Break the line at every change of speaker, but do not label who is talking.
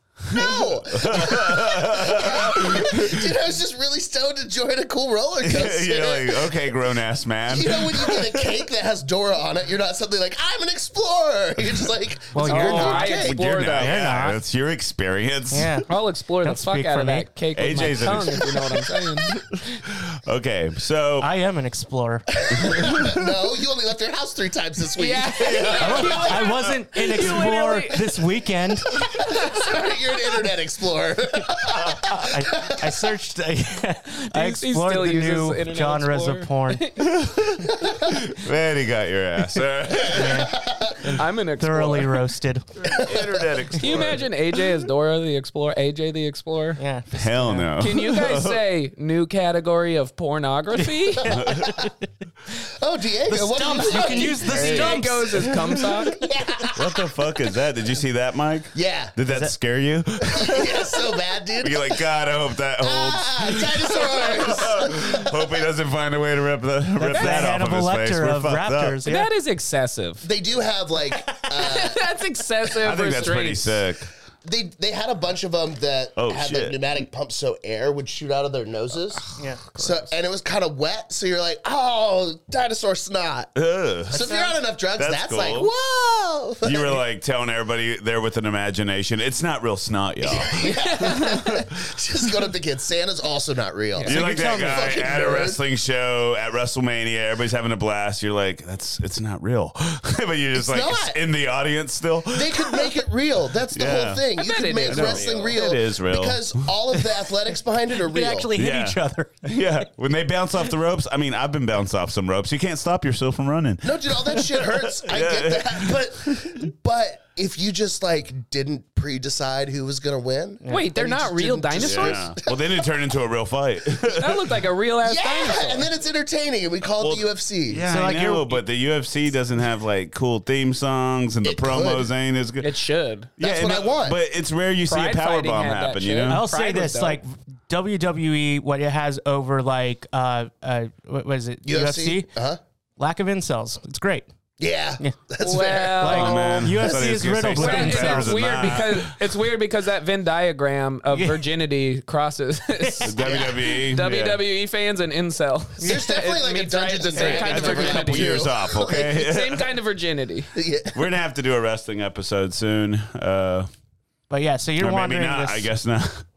no. Dude, I was just really stoned enjoying a cool roller coaster.
You're like, okay, grown ass man.
You know when you get a cake that has Dora on it, you're not suddenly like, I'm an explorer. You're just like,
Well,
it's a
you're
cool
not.
cake.
It's-
You're
Florida.
not-
You're
yeah,
not.
That's your experience.
Yeah.
I'll explore
Don't
the fuck
speak
out
for
of
me.
that cake with
AJ's
my
an
tongue, if you know what I'm saying.
Okay, so
I am an explorer.
Oh,
No, you only left your house three times this week.
I wasn't an explorer
literally-
this weekend.
Sorry, you're an internet explorer.
I, I searched. I, I
He's- he
explored
still
the
uses
new
Internet
genres
Explorer.
of porn.
man, he got your ass.
I'm an explorer.
Thoroughly roasted.
Internet
Can you imagine AJ as Dora the Explorer? AJ the Explorer?
Yeah.
Hell no.
Can you guys say new category of pornography?
oh, Diego, what are
Stumps. You
doing?
can use the stumps.
Diego's is cum sock.
what the fuck is that? Did you see that, Mike?
Yeah.
Did that, scare you?
yeah, so bad, dude.
You're like, God, I hope that holds.
Ah, dinosaurs.
hope he doesn't find a way to rip the rip
That's
that off of
Hannibal
his face.
Lecter
We're
of
fucked up.
Raptors. Yeah.
That is excessive.
they do have like uh,
That's excessive.
I think that's pretty
restraints.
sick.
they they had a bunch of them that
Oh,
had
shit.
like pneumatic pumps so air would shoot out of their noses.
Yeah.
So and it was kind of wet, so you're like, oh, dinosaur snot.
Ugh.
So if you're on enough drugs,
That's
that's,
cool.
like, whoa.
You were like telling everybody there with an imagination, it's not real snot, y'all.
Just going up to kids. Santa's also not real.
You're like
tell
that
me
guy
fucking
at a
nerd.
wrestling show at WrestleMania. Everybody's having a blast. You're like, that's it's not real, but you're just like
not.
in the audience still.
They could make it real. That's the
Yeah.
whole thing.
I
You
bet
could
it
make
is
wrestling real.
It is real.
Because all of the athletics behind it are
They
real.
actually hit
Yeah.
each other.
yeah, when they bounce off the ropes. I mean, I've been bounced off some ropes. You can't stop yourself from running.
No, dude, all that shit hurts. I
Yeah.
get that. But but if you just like didn't pre decide who was gonna win.
Wait, they're
And you
not
just
real
didn't just-
dinosaurs?
Yeah. well, then it turned into a real fight.
That looked like a real ass
Yeah,
dinosaur.
and then it's entertaining, and we call it the UFC.
Yeah,
So,
I
like,
know,
you're-
but the UFC doesn't have like cool theme songs, and the
It
promos
could.
ain't as good.
It should.
That's
and
what I
it-
want.
But it's rare you see a
Pride
power
fighting
bomb
had that
happen. You
shit.
know,
I'll say
Pride was
this:
dope.
like WWE, what it has over like uh, uh what was it UFC?
Uh huh.
Lack of incels. It's great.
Yeah. That's fair.
Well,
Like,
Oh, man.
UFC
I thought he was
is
gonna say
riddled with
something
It's,
incels.
better
it's
than
weird
that.
because it's weird because that Venn diagram of
Yeah.
virginity crosses
WWE. E, yeah.
WWE fans and incel.
There's definitely
It
like a
means, right,
Dungeons and
same
Dragons.
kind
I
of
took a couple
virginity.
years off, okay?
Same kind of virginity.
Yeah.
We're gonna have to do a wrestling episode soon. Uh,
But yeah, so you're
or maybe
wandering
not.
this.
I guess not.